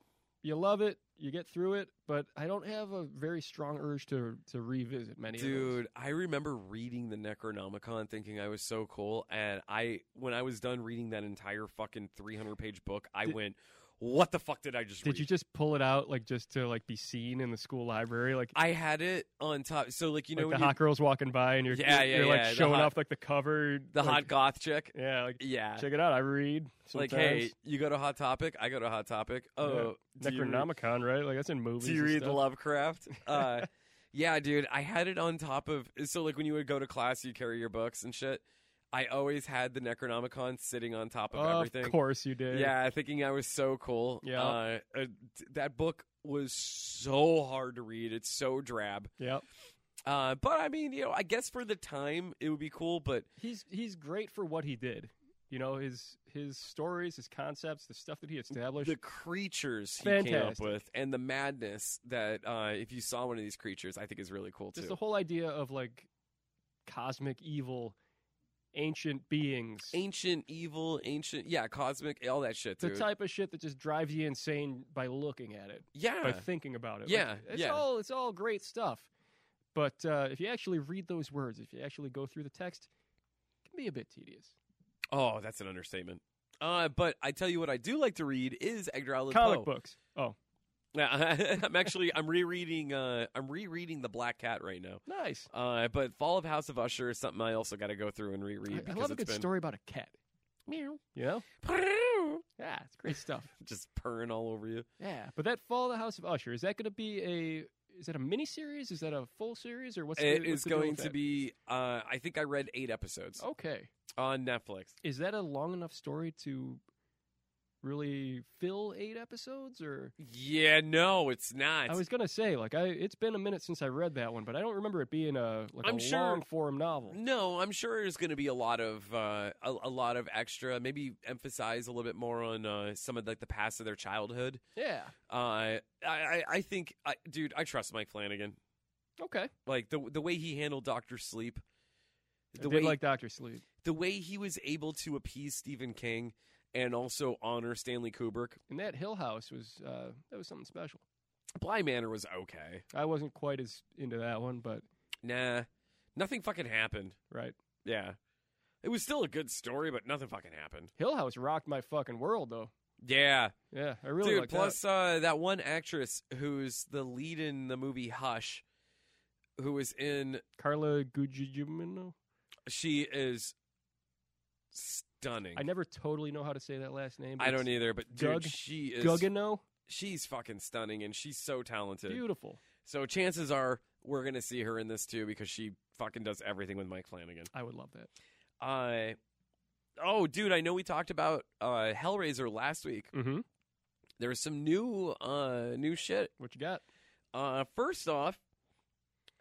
you love it, you get through it, but I don't have a very strong urge to to revisit many. of those. Dude, I remember reading the Necronomicon thinking I was so cool and I when I was done reading that entire fucking 300-page book, I Did- went, "What the fuck did I just did read?" you just pull it out like just to like be seen in the school library, like? I had it on top. So like, you know like the when you- hot girls walking by and you're Yeah, yeah, you're like yeah, the showing hot- off like the cover the like, hot goth chick? yeah like Yeah. check it out I read like, sometimes. hey, you go to Hot Topic, I go to Hot Topic. Oh, do you read- Necronomicon right like that's in movies Do you and read stuff. Lovecraft? Uh, yeah, dude. I had it on top of so like when you would go to class, you carry your books and shit. I always had the Necronomicon sitting on top of everything. of course you did Yeah, thinking I was so cool. Yeah. uh, uh, t- that book was so hard to read. It's so drab. yep Uh, but I mean, you know, I guess for the time it would be cool. But he's he's great for what he did. You know his his stories, his concepts, the stuff that he established. the creatures he came up Fantastic. with and the madness that uh, if you saw one of these creatures, I think is really cool too. just the whole idea of like cosmic evil, ancient beings. ancient evil, ancient yeah, cosmic, all that shit, the dude. type of shit that just drives you insane by looking at it, yeah, by thinking about it. Like, Yeah, it's yeah. all it's all great stuff. But uh, if you actually read those words, if you actually go through the text, it can be a bit tedious. oh, that's an understatement. Uh, but I tell you what, I do like to read is Edgar Allan Comic Poe. books. Oh, Yeah, I'm actually I'm rereading uh I'm rereading The Black Cat right now. nice. Uh but Fall of House of Usher is something I also got to go through and reread I, I because love a it's good story about a cat. been You know? Yeah, it's great stuff. just purring all over you. Yeah, but that Fall of the House of Usher is that going to be a is that a mini series? Is that a full series or what's It the, what's is the deal going with to that? Oh. be uh I think I read 8 episodes okay. on Netflix. Is that a long enough story to really fill eight episodes? Or Yeah, no, it's not. I was going to say like I it's been a minute since I read that one, but I don't remember it being a like I'm a sure- long form novel. no, I'm sure there's going to be a lot of uh, a, a lot of extra. Maybe emphasize a little bit more on uh, some of like the past of their childhood. Yeah. Uh, I, I I think, I, dude, I trust Mike Flanagan. Okay. like the the way he handled Doctor Sleep, I the did way like Doctor Sleep. the way he was able to appease Stephen King and also honor Stanley Kubrick. And that Hill House was uh that was something special. Bly Manor was okay. I wasn't quite as into that one, but Nah, nothing fucking happened. right. Yeah, it was still a good story, but nothing fucking happened. Hill House rocked my fucking world though. Yeah, Yeah, I really dude. like plus Uh, that one actress who's the lead in the movie Hush, who was in that. Carla Gugino. she is stunning. I never totally know how to say that last name. I don't e-, either, but dude, Gug- she is Gugino, she's fucking stunning and she's so talented. beautiful. So chances are we're gonna see her in this too because she fucking does everything with Mike Flanagan. I would love that. Uh oh, dude, I know we talked about uh, Hellraiser last week. Mm-hmm. There was some new uh, new shit. What you got? Uh, first off,